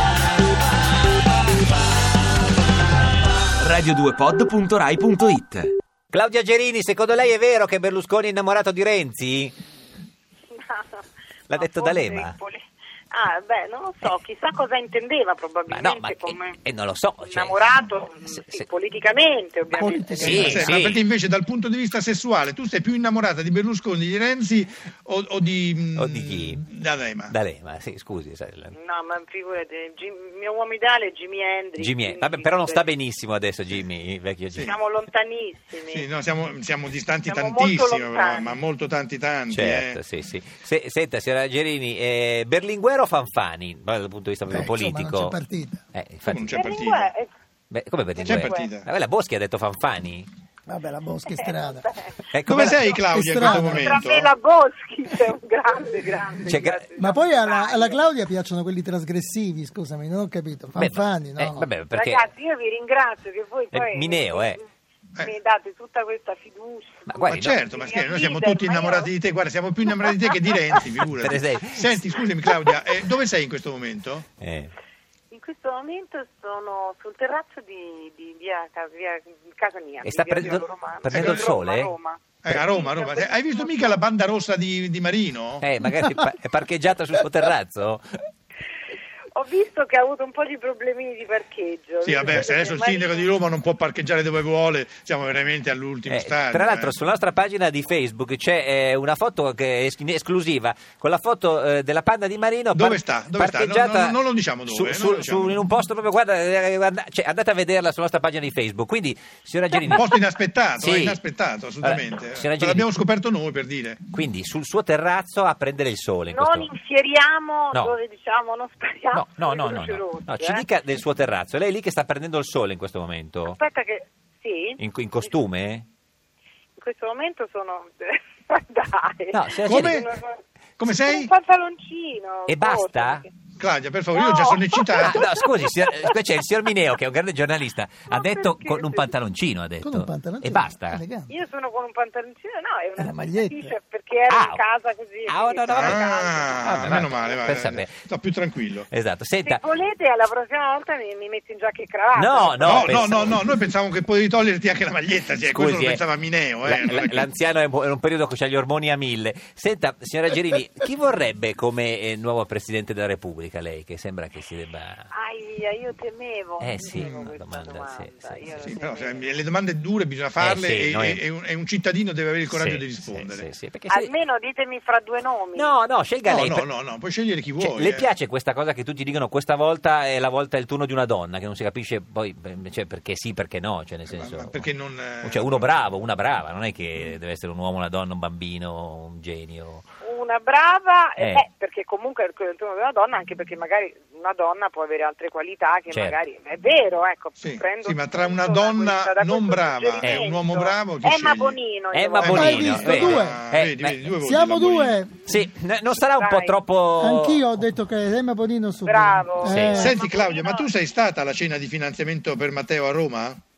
radio2pod.rai.it Claudia Gerini, secondo lei è vero che Berlusconi è innamorato di Renzi? No. L'ha No, detto forse D'Alema? Eh. il poli- Ah, beh, non lo so, chissà cosa intendeva Ma probabilmente no, ma come e, e non lo so. cioè- innamorato Se- sì, se- politicamente, ovviamente. Sì, sì. Cioè, ma perché invece dal punto di vista sessuale tu sei più innamorata di Berlusconi, di Renzi o, o di... mm, O di chi? D'Alema. D'Alema, sì, scusi. sai, la- No, ma figurati, il mio uomo ideale è Jimi Hendrix. Jimmy, quindi- vabbè, però non sta benissimo adesso Jimmy, il vecchio Jimmy. Siamo lontanissimi. Sì, no, siamo, siamo distanti Siamo molto tantissimo, però, lontani. ma molto tanti tanti. Certo, eh. sì, sì. Se- senta, signora Gerini, eh, Berlinguer o Fanfani? Ma Dal punto di vista Beh, proprio Eh, insomma, politico. non c'è partita. Eh, infatti- Non c'è Berlinguer partita. è- Beh, come Berlinguer? c'è partita. Ma la Boschi ha detto Fanfani? Vabbè, la Bosca è strada. Eh, Come la- sei Claudia in questo Strano. Tra momento? me e la Boschi c'è un grande, grande. C'è gra- grazie. Ma poi alla, alla Claudia piacciono quelli trasgressivi, scusami, non ho capito. Beh, Fanfani, no? eh, vabbè, perché... Ragazzi, io vi ringrazio che voi Eh, poi Mineo, eh. mi date tutta questa fiducia. Ma guardi, ma no- certo, ma scherzo, noi siamo Leader, tutti ma io- innamorati di te, guarda, siamo più innamorati di te che di Renzi, Per figurati. esempio. Senti, scusami Claudia, eh, dove sei in questo momento? Eh, In questo momento sono sul terrazzo di, di via, Cas- via- casa mia. E sta di via prendendo- Giulio Romano. prendendo il Roma, sole? Roma. Eh, a Roma, a Roma. Eh, Hai visto mica la banda rossa di, di Marino? eh, magari pa- è parcheggiata sul suo terrazzo? Ho visto che ha avuto un po' di problemini di parcheggio. Sì, vabbè, se adesso il sindaco di Roma non può parcheggiare dove vuole, siamo veramente all'ultimo Eh, stadio. tra l'altro eh. sulla nostra pagina di Facebook c'è eh, una foto che è es- in esclusiva con la foto eh, della panda di Marino Dove sta? Dove sta? parcheggiata Non- non- non lo diciamo dove, su- non su- lo diciamo. su- in un posto proprio guarda eh, guarda- cioè, andate a vederla sulla nostra pagina di Facebook quindi signora Gerini Un posto inaspettato, Sì. eh, inaspettato, assolutamente. Allora, signora Eh, Gini- L'abbiamo scoperto noi per dire. quindi sul suo terrazzo a prendere il sole in Non questo... infieriamo No. dove diciamo, non spariamo. no no no le no, croci no. rosse, No, ci eh. dica del suo terrazzo lei è lì che sta prendendo il sole in questo momento Aspetta che... Sì? in, in costume In questo momento sono... Dai. No, signora Come? Gini, Come sei? Un pantaloncino. E basta? forse, Claudia, per favore, io No. già sono Ah, eccitato. no, scusi, signor- eh, c'è il signor Mineo che è un grande giornalista, ha Ma detto perché? con un pantaloncino, ha detto. Con un pantaloncino. E basta. elegante. Io sono con un pantaloncino, no, è una, È la maglietta. t-shirt perché ero Ah, in casa così. ah, quindi no, no, stavo vabbè. calda. Ah, vabbè, meno va. male, va, Pensa bene. sto più tranquillo. Esatto, Se senta. volete alla prossima volta mi, mi metto in giacca e cravatta. No, no, No, no, pensa- no, no, noi pensavamo che potevi toglierti anche la maglietta, cioè, questo Scusi, lo eh, pensava Mineo. Eh, la- la- l'anziano è un po- è un periodo che ha gli ormoni a mille. Senta, signora Gerini, chi vorrebbe come eh, nuovo presidente della Repubblica lei? Che sembra che si debba. Aia, io temevo. Eh, sì, temevo una questa domanda, sì, sì, sì, io lo Sì, temevo. però, cioè, le domande dure bisogna farle Eh, sì, e, noi- e- e un, e un cittadino deve avere il coraggio Sì, di sì, rispondere. sì, sì, perché se- Almeno ditemi fra due nomi. No, no, scelga No, lei. no, per- no, no, puoi scegliere chi Cioè, vuoi. le eh. piace questa cosa che tutti dicono questa volta è la volta è il turno di una donna, che non si capisce poi beh, cioè, perché sì, perché no, cioè nel Ma- senso... ma perché non, eh, Cioè uno bravo, una brava, non è che deve essere un uomo, una donna, un bambino, un genio. Una brava, Eh. eh. perché comunque è il turno di una donna, anche perché magari una donna può avere altre qualità che Certo. magari è vero, ecco. Sì, prendo sì, ma tra una tutto da donna questa- da non questo brava e un suggerimento. uomo bravo, chi Emma scegli? Bonino. io Eh. Emma Eh, voglio- Bonino. hai visto, due. Eh, vedi, beh, vedi, due voti Siamo Lamborghini. due. Sì, n- non sarà un Dai. po' troppo... Anch'io ho detto che Emma Bonino su. Bravo. Sì. Eh, Sì. Senti Claudia, ma tu sei stata alla cena di finanziamento per Matteo a Roma?